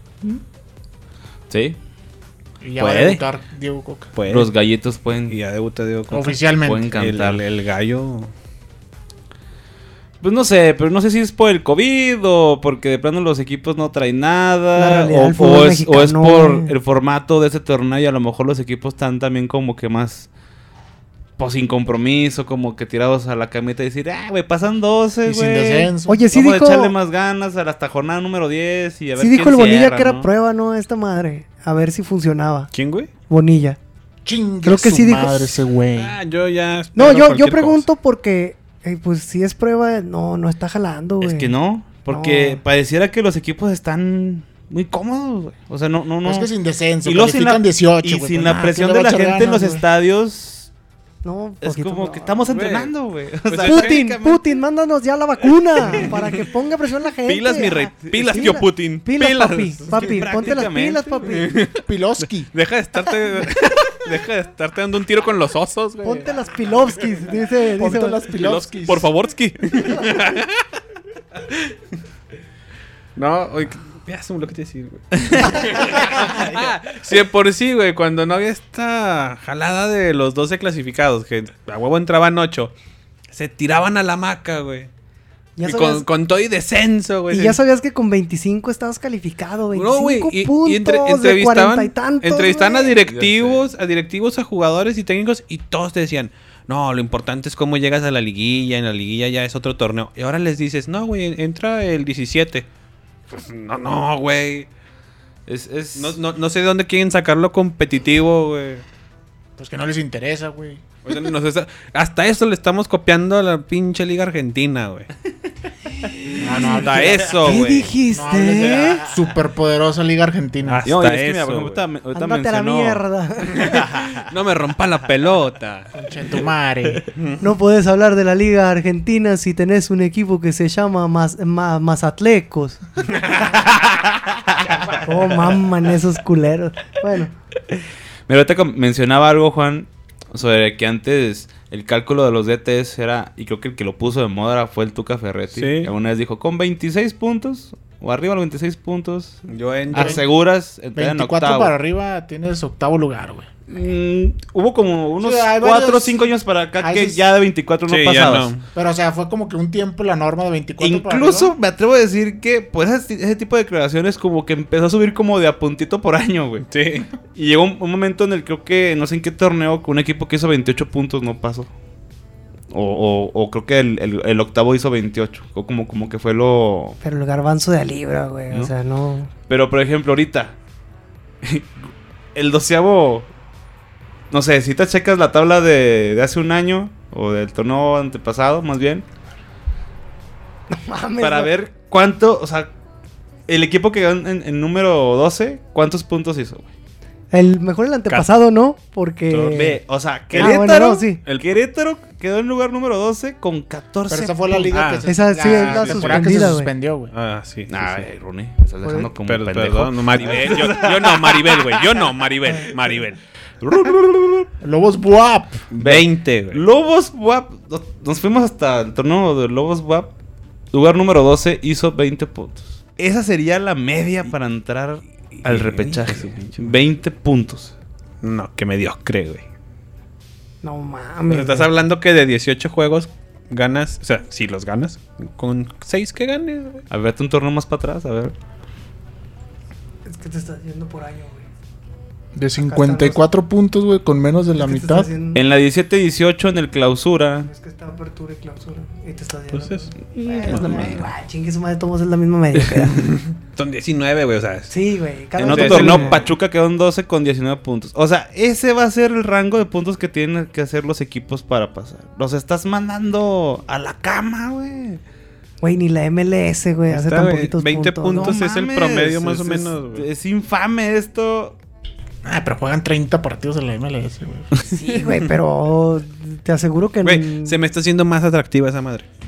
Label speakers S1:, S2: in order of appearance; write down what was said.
S1: Sí.
S2: Y ya va
S1: Puede.
S2: a debutar Diego Coca.
S3: Puede.
S4: Pues.
S1: Los gallitos pueden,
S3: y ya debuta Diego Coca.
S1: pueden
S2: Oficialmente.
S3: El,
S1: cantar.
S3: el- el gallo.
S1: Pues no sé, pero no sé si es por el COVID o porque de plano los equipos no traen
S4: La
S1: nada.
S4: realidad
S1: O,
S4: del fútbol
S1: o es, o es
S4: mexicano.
S1: por el formato de ese torneo y a lo mejor los equipos están también como que más. Pues sin compromiso, como que tirados a la cameta y decir, ah, güey, pasan 12,
S2: Y sin
S1: güey.
S2: descenso.
S4: Oye, sí
S1: Vamos a echarle
S4: dijo,
S1: más ganas a la hasta jornada número 10 y a ver
S4: sí dijo
S1: quién
S4: el Bonilla
S1: cierra,
S4: que era
S1: ¿no?
S4: prueba, ¿no? Esta madre. A ver si funcionaba.
S3: ¿Quién, güey?
S4: Bonilla.
S2: Chingue
S4: creo que
S2: su
S4: sí dijo-
S2: madre ese güey.
S3: Ah, yo ya.
S4: No,
S3: espero
S4: yo, yo
S3: cualquier
S4: pregunto porque, eh, pues si es prueba, no, no está jalando, güey.
S1: Es que no, porque
S4: No.
S1: pareciera que los equipos están muy cómodos, güey. O sea, no, no, no.
S2: Pues Es que sin descenso.
S1: y
S2: Y
S1: luego sin la,
S2: 18,
S1: y
S2: güey,
S1: sin
S2: pues,
S1: la
S2: nah,
S1: presión de
S2: ¿quién le va
S1: la
S2: a echar
S1: gente en los
S2: ganas, güey?
S1: estadios.
S4: No,
S1: Es
S4: poquito,
S1: como
S4: no.
S1: que estamos
S3: güey.
S1: entrenando, güey. O
S3: Pues
S1: sea,
S3: es
S4: Putin,
S3: prácticamente-
S4: Putin, mándanos ya la vacuna para que ponga presión la gente.
S1: Pilas, mi rey.
S4: Ah,
S1: Pilas, tío Putin.
S4: Pilas,
S1: Pilas.
S4: papi.
S1: Es que
S4: Papi, ponte las pilas, papi.
S1: prácticamente,
S2: Piloski.
S3: Deja de estarte. deja de estarte dando un tiro con los osos, güey.
S4: Ponte las pilovskis, dice. dice
S2: Ponte las Pilovskis.
S3: Por favor, no, oye, ya se me lo que te decir, güey. Ah, sí, de por sí, güey, cuando no había esta jalada de los 12 clasificados, que a huevo entraban 8, se tiraban a la maca, güey.
S4: Ya
S3: Y
S4: sabías-
S3: con, con todo y descenso, güey.
S4: y ya sabías que con 25 estabas calificado, 25
S3: No, güey, y- y
S4: Pues puntos
S3: entre-
S4: de 40
S3: entrevistaban,
S4: y tantos.
S3: entrevistaban a
S4: güey.
S3: directivos, a directivos, a jugadores y técnicos y todos te decían, no, lo importante es cómo llegas a la liguilla, en la liguilla ya es otro torneo. Y ahora les dices, no, güey, entra el 17. Pues no, no, güey.
S1: Es, es...
S3: No, no, no sé de dónde quieren sacarlo competitivo, güey.
S2: Pues que no les interesa, güey.
S3: O sea, nos está- hasta eso le estamos copiando a la pinche liga argentina, güey.
S2: No, no,
S3: Hasta
S2: no,
S3: eso,
S4: ¿Qué
S3: güey.
S2: no hables de
S4: dijiste?
S2: la superpoderosa Liga Argentina.
S3: Ah,
S1: No, y
S3: hasta
S1: es que, mira, por
S3: eso,
S1: ejemplo, ahorita, ahorita
S4: Ándate a la
S1: mencionó-
S4: mierda.
S3: No me rompa la pelota.
S2: Chetumare.
S4: No podés hablar de la Liga Argentina si tenés un equipo que se llama Maz- Ma- Mazatlecos. oh, maman esos culeros. Bueno,
S1: Mira, ahorita com- mencionaba algo, Juan, sobre que antes el cálculo de los DTs era, y creo que el que lo puso de moda fue el Tuca Ferretti.
S3: Sí.
S1: Que alguna vez dijo, con 26 puntos, o arriba de los 26 puntos,
S3: Yo entro.
S1: Ah, aseguras entrar en
S2: 24
S1: octavo.
S2: para arriba tienes octavo lugar, güey.
S1: Mm, hubo como unos
S2: Sí, hay
S1: 4 o
S2: varios- 5
S1: 5 años para acá
S2: Ahí
S1: que
S2: sí-
S1: ya de 24 no
S3: Sí, ya
S1: pasabas.
S3: no.
S2: Pero, o sea, fue como que un tiempo la norma de 24 para
S1: Incluso
S2: arriba.
S1: me atrevo a decir que pues ese, ese tipo de declaraciones como que empezó a subir como de a puntito por año, güey.
S3: Sí.
S1: Y llegó un, un momento en el creo que no sé en qué torneo con un equipo que hizo 28 puntos no pasó. O, o- o creo que el, el- el octavo hizo 28. O como, como que fue lo...
S4: pero el garbanzo de a libra, güey.
S1: ¿No?
S4: O sea, no.
S1: Pero por ejemplo ahorita... El doceavo... No sé, si te checas la tabla de, de hace un año o del torneo antepasado más bien.
S4: Mames,
S1: para
S4: güey.
S1: ver cuánto, o sea, el equipo que ganó en, en número 12, ¿cuántos puntos hizo, güey?
S4: El mejor el antepasado, ¿no? Porque.
S1: Ve, o sea,
S4: Eh, ah, bueno,
S1: Querétaro,
S4: no, sí.
S1: el Querétaro quedó en lugar número 12 con 14
S2: Pero esa fue la liga
S3: Ah,
S2: que se,
S4: esa sí es la
S2: temporada que
S4: suspendida,
S2: se
S4: güey.
S2: suspendió, güey.
S3: Ah, sí. sí,
S1: Nah,
S3: sí.
S1: eh, Rooney, me estás dejando como
S3: Pero,
S1: pendejo.
S3: perdón, no, Maribel. Yo, yo no, Maribel, güey. Yo no, Maribel. Maribel.
S2: Lobos Buap.
S3: 20, güey.
S1: Lobos WAP, no- nos fuimos hasta el torneo de Lobos WAP, lugar número 12, hizo 20 puntos. Esa sería la media para entrar al repechaje. 20 puntos.
S3: No, que mediocre, güey.
S4: No mames.
S3: Estás
S4: güey.
S3: hablando que de 18 juegos ganas, o sea, si los ganas, con 6 que ganes, güey.
S1: A ver, vete un torneo más para atrás, a ver.
S4: Es que te estás yendo por año, güey.
S2: De 54 puntos, güey, con menos de la
S4: Es que te
S2: mitad.
S4: estás yendo-
S1: En la 17-18, en el clausura,
S4: Es que está apertura y clausura. Y te estás
S3: Pues
S4: yendo.
S3: es-
S4: Bueno, güey, Chingue su madre, todos es la misma mediocridad.
S3: Son 19, güey, o sea.
S4: sí, güey. cada
S1: En
S4: uno
S1: otro
S3: Sí,
S4: tiene-
S1: torneo, Pachuca quedó en 12 con 19 puntos. O sea, ese va a ser el rango de puntos que tienen que hacer los equipos para pasar. Los estás mandando a la cama, güey.
S4: Güey, ni la MLS, güey. Hace
S3: Está,
S4: tan
S3: güey,
S4: poquitos
S3: 20
S4: puntos.
S3: puntos. Entonces, es el promedio más o
S1: es-
S3: menos,
S1: Es,
S3: güey.
S1: es infame esto.
S2: Ah, pero juegan 30 partidos en la MLS, güey.
S4: Sí, güey, pero te aseguro que Mm.
S3: Güey, se me está haciendo más atractiva esa madre.